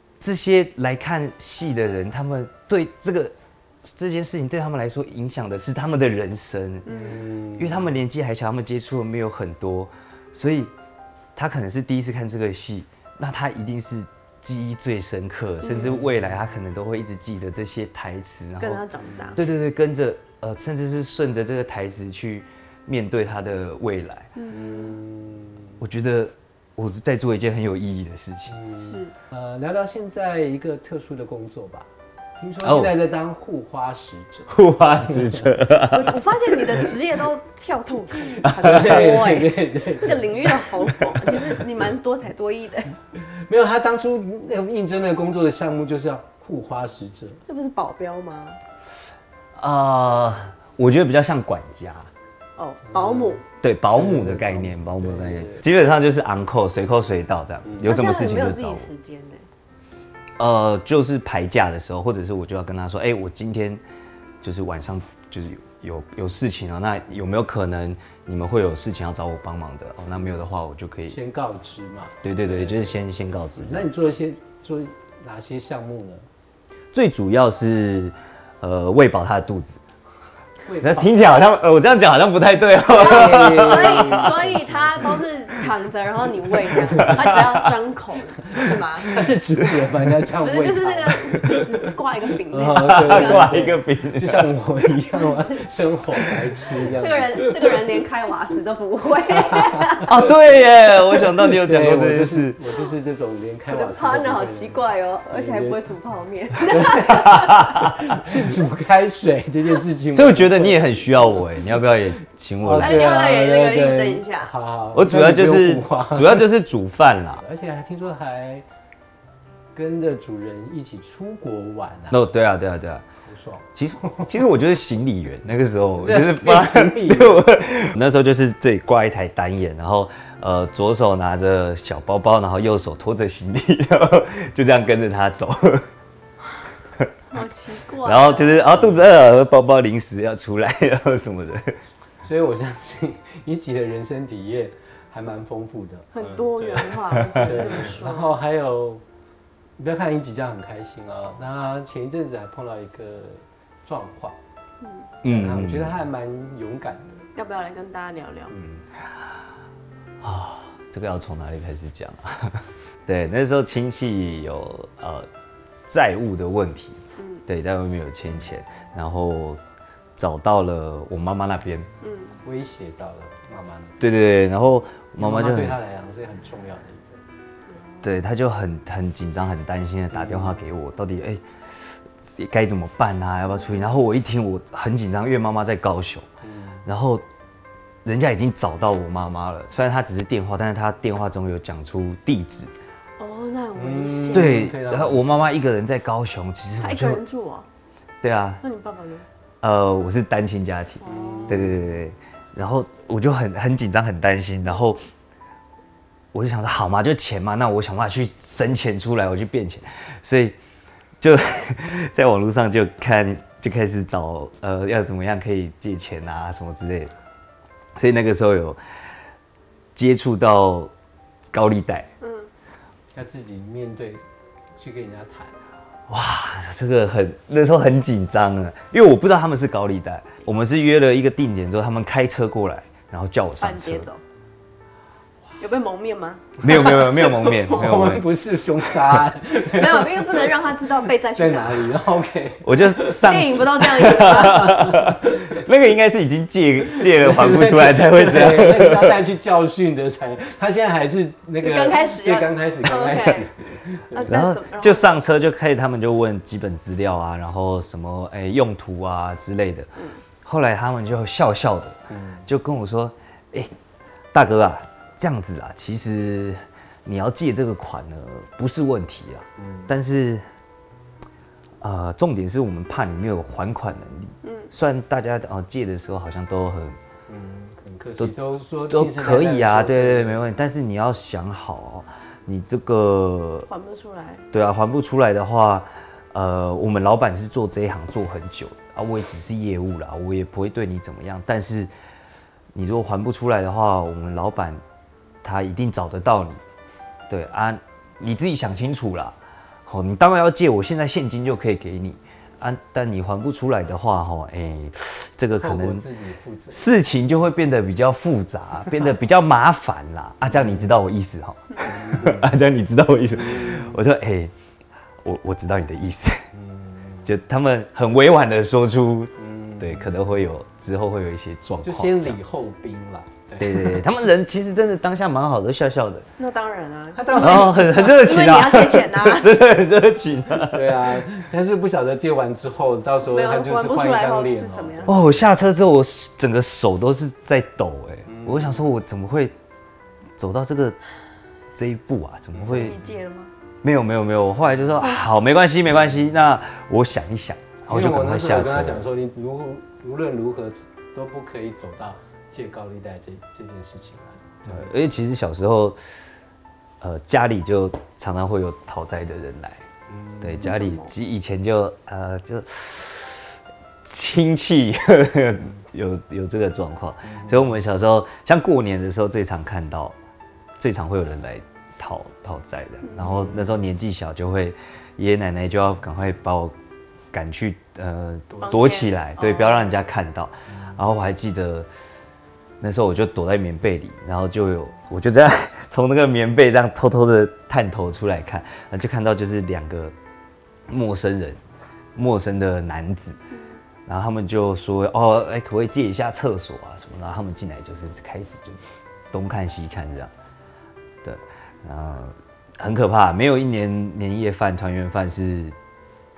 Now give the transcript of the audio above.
这些来看戏的人，他们对这个。这件事情对他们来说影响的是他们的人生，嗯因为他们年纪还小，他们接触的没有很多，所以他可能是第一次看这个戏，那他一定是记忆最深刻，嗯甚至未来他可能都会一直记得这些台词，然跟他后长大，对对对，跟着呃，甚至是顺着这个台词去面对他的未来。嗯我觉得我是在做一件很有意义的事情。是呃，聊聊现在一个特殊的工作吧。听说哦现在在当护花使者，护花使者，我我发现你的职业都跳痛 很多哎、这个领域都好广， 其实你蛮多才多艺的， 没有他当初那个应征那个工作的项目就是要护花使者，这不是保镖吗？呃，我觉得比较像管家。哦，保姆，对保姆的概念，保姆的概念基本上就是昂扣随扣随到这样，有什么事情嗯那这样很没就找有我自。己时间呢、呃，就是排假的时候，或者是我就要跟他说，哎、我今天就是晚上就是有有有事情啊，那有没有可能你们会有事情要找我帮忙的？哦，那没有的话，我就可以，先告知嘛。对对对，就是先先告知。那你做一些做哪些项目呢？最主要是呃喂饱他的肚子，喂那听起来好像呃我这样讲好像不太对哦。 所以所以他都是躺着，然后你喂这样，他只要张口是吗？他是植物人吧？应该这 样不喂是就吧。，是那个挂一个饼那哦个。对对对挂一个饼 就像我一样啊，生活白痴 这样。这个人，这个人连开瓦斯都不会， 哦，对耶，我想到你有讲过对，我这就件是事。我就是这种连开我瓦的斯都不会 partner 好奇怪哦，而且还不会煮泡面。 是煮开水这件事情，所以我觉得你也很需要我哎，你要不要也请我哦来？哎要不要也对啊也认对证一下好好，我主要就那你是不用护花主要就是煮饭啦。而且还听说还跟着主人一起出国玩啊，哦，对啊，对啊，对啊。好爽！其实其实我就是行李员，那个时候我对啊就是帮行李员对我 那时候就是这里挂一台单眼，然后呃左手拿着小包包，然后右手拖着行李，然后就这样跟着他走，好奇怪。然后就是啊肚子饿了，包包零食要出来，然后什么的。 所以我相信一级的人生体验还蛮丰富的， 很多元化，我只能这么说。然后还有你不要看你几家很开心啊。那前一阵子还碰到一个状况，嗯那我觉得他还蛮勇敢的。要不要来跟大家聊聊？这个要从哪里开始讲啊？ 对，那时候亲戚有呃债务的问题，对，在外面有欠钱，然后找到了我妈妈那边，威胁到了妈妈呢，对对对，然后妈妈就很对他来讲是很重要的一个。对，他就很很紧张、很担心的打电话给我，到底哎该、怎么办啊？要不要处理？然后我一听，我很紧张，因为妈妈在高雄，嗯然后人家已经找到我妈妈了，虽然她只是电话，但是她电话中有讲出地址，哦，那很危险。对，可以让然后她我妈妈一个人在高雄，其实他我一个就人住哦，对啊，那你爸爸呢？呃，我是单亲家庭，对对对对对，然后我就很很紧张，很担心，然后我就想说，好嘛，就钱嘛，那我想办法去生钱出来，我去变钱，所以就 在网络上就看就开始找呃要怎么样可以借钱啊什么之类的，所以那个时候有接触到高利贷，要自己面对，去跟人家谈。这个很那时候很紧张啊，因为我不知道他们是高利贷，我们是约了一个定点之后，他们开车过来，然后叫我把上你车接，走。有被蒙面吗？ 没有没有没有没有蒙面，没有我蒙们面，不是凶杀案没有，因为不能让他知道被再去在哪里？OK，我就上电影不到这样演吧，那个应该是已经借借了还不出来才会这样，对那是要带去教训的才。他现在还是那个刚开始对，要刚开始，刚开始 OK。啊然那后怎么就上车就开始他们就问基本资料啊，然后什么哎、用途啊之类的，后来他们就笑笑的，就跟我说，哎、大哥啊，这样子啊，其实你要借这个款呢不是问题啊，但是呃，重点是我们怕你没有还款能力，虽然大家呃借的时候好像都很嗯，很可惜，都说都亲生可以啊，奶奶对对对，说没问题。但是你要想好哦，你这个还不出来，对啊，还不出来的话，呃，我们老板是做这一行做很久啊，我也只是业务啦，我也不会对你怎么样。但是你如果还不出来的话，我们老板他一定找得到你。对啊，你自己想清楚啦。好，你当然要借，我现在现金就可以给你啊。但你还不出来的话，哈，哎、这个可后果能自己负责。事情就会变得比较复杂，变得比较麻烦 啦。啊，这样你知道我意思哈？啊，这样你知道我意思？我说，哎、我我知道你的意思。就他们很委婉的说出，对，可能会有之后会有一些状就况。先礼后兵啦。对，对对对，他们人其实真的当下蛮好的，笑笑 的，那当然啊，他当然然后哦很很热因情为你要啊，借钱呐。 真的很热情啊。对啊，但是不晓得借完之后，到时候没有他就还是不出换一来后张脸是什么哦。样？哦，我下车之后，我整个手都是在抖哎、我想说，我怎么会走到这个这一步啊？怎么会？你借了吗？没有没有没有，我后来就说啊好，没关系没关系，那我想一想，然后因为就我赶那快时候下有跟他讲车。说，你如何无论如何都不可以走到借高利贷这这件事情啊。对而且其实小时候，呃，家里就常常会有讨债的人来，嗯对，家里其以前就呃就亲戚 有有这个状况，嗯所以我们小时候像过年的时候最常看到，最常会有人来讨讨债的，然后那时候年纪小就会爷爷奶奶就要赶快把我赶去呃房躲间起来，嗯对，哦不要让人家看到。然后我还记得那时候我就躲在棉被里，然后就有我就这样 从那个棉被这样偷偷的探头出来看，然后就看到就是两个陌生人，陌生的男子，然后他们就说哦，哎、可不可以借一下厕所啊什么？然后他们进来就是开始就东看西看这样，对，然后很可怕，没有一年年夜饭、团圆饭是